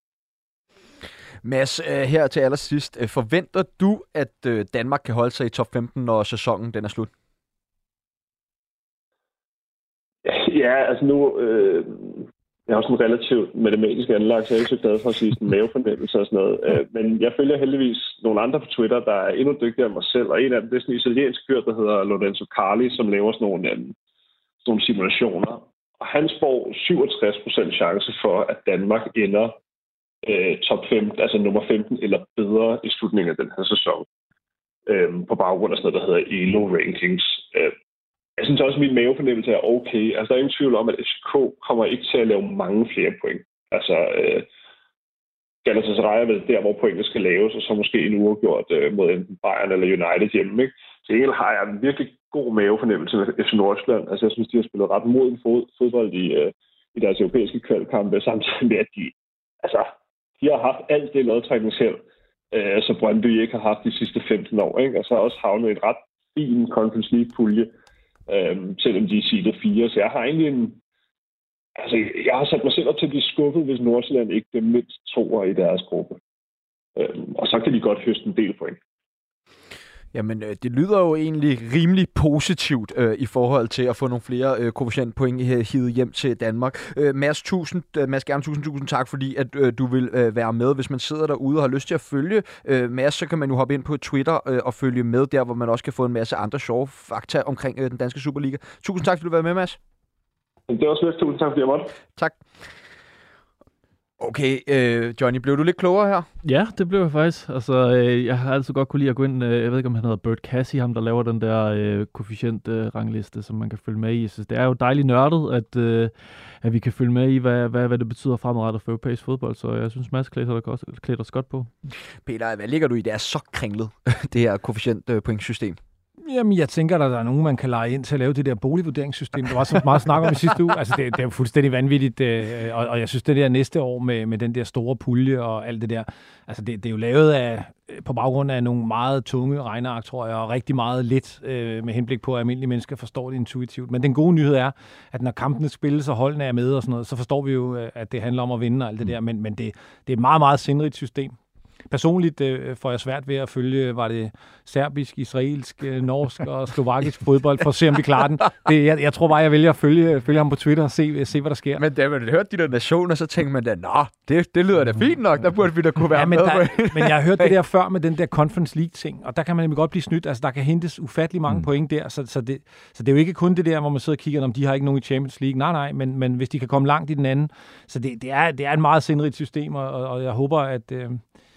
Mads, øh, her til allersidst. Forventer du, at Danmark kan holde sig i top 15, når sæsonen den er slut? Ja, altså nu... Øh, jeg har sådan en relativt matematisk anlagt, så jeg er ikke så glad for at sige sådan mavefornemmelse og sådan noget. Øh, men jeg følger heldigvis nogle andre på Twitter, der er endnu dygtigere end mig selv, og en af dem det er sådan en italiensk fyr, der hedder Lorenzo Carli, som laver sådan nogle, øhm, sådan nogle simulationer. Og han spår 67% chance for, at Danmark ender øh, top 5, altså nummer 15 eller bedre i slutningen af den her sæson. Øh, på baggrund af sådan noget, der hedder ELO Rankings. Øh, jeg synes også, at min mavefornemmelse er okay. Altså, der er ingen tvivl om, at FCK kommer ikke til at lave mange flere point. Altså, øh, Galatasaray er vel der, hvor pointene skal laves, og så måske en uafgjort øh, mod enten Bayern eller United hjemme. Ikke? Til gengæld har jeg en virkelig god mavefornemmelse med FC Nordsjælland. Altså, jeg synes, de har spillet ret moden fod, fodbold i, øh, i deres europæiske kvalkampe, samtidig med, at de, altså, de har haft alt det lodtrækningsheld, øh, så Brøndby ikke har haft de sidste 15 år. Ikke? Og så har også havnet i et ret fin Conference League-pulje, øh, selvom de er seedet 4. Så jeg har egentlig en, Altså, jeg har sat mig selv op til at blive skuffet, hvis Nordsjælland ikke er mindst toer i deres gruppe. Øh, og så kan de godt høste en del point. Jamen, øh, det lyder jo egentlig rimelig positivt øh, i forhold til at få nogle flere øh, koefficientpoint hivet hjem til Danmark. Øh, Mads, tusind, øh, Mads Gerne, tusind, tusind tak, fordi at øh, du vil øh, være med. Hvis man sidder derude og har lyst til at følge øh, Mads, så kan man jo hoppe ind på Twitter øh, og følge med der, hvor man også kan få en masse andre sjove fakta omkring øh, den danske Superliga. Tusind tak, fordi du var med, Mads. Det er også lidt tusind tak, fordi jeg måtte. Tak. Okay, øh, Johnny, blev du lidt klogere her? Ja, det blev jeg faktisk. Altså, øh, jeg har altid godt kunne lide at gå ind, øh, jeg ved ikke, om han hedder Bert Cassie, ham der laver den der øh, koefficient-rangliste, øh, som man kan følge med i. Så det er jo dejligt nørdet, at, øh, at vi kan følge med i, hvad, hvad, hvad det betyder fremadrettet for europæisk fodbold. Så jeg synes, Mads klæder os godt på. Peter, hvad ligger du i? Det er så kringlet, det her koefficient-pointsystem. Jamen, jeg tænker, at der er nogen, man kan lege ind til at lave det der boligvurderingssystem. Der var så meget snak om i sidste uge. Altså, det, det er jo fuldstændig vanvittigt. Øh, og, og jeg synes, det der næste år med, med den der store pulje og alt det der, altså det, det er jo lavet af, på baggrund af nogle meget tunge regneark, tror jeg, og rigtig meget lidt øh, med henblik på, at almindelige mennesker forstår det intuitivt. Men den gode nyhed er, at når kampene spilles og holdene er med og sådan noget, så forstår vi jo, øh, at det handler om at vinde og alt det der. Men, men det, det er et meget, meget sindrigt system. Personligt øh, får jeg svært ved at følge, var det serbisk, israelsk, øh, norsk og slovakisk fodbold, for at se, om vi klarer den. Det, jeg, jeg tror bare, jeg vælger at følge, følge ham på Twitter og se, se hvad der sker. Men da man hørte de der nationer, så tænkte man da, nå, det, det lyder da fint nok, der burde vi da kunne være ja, men med. Der, men jeg har hørt det der før med den der Conference League-ting, og der kan man nemlig godt blive snydt. Altså, der kan hentes ufattelig mange mm. point der, så, så, det, så det er jo ikke kun det der, hvor man sidder og kigger, om de har ikke nogen i Champions League. Nej, nej, men, men hvis de kan komme langt i den anden. Så det, det, er, det er et meget sindrigt system, og, og jeg håber, at... Øh,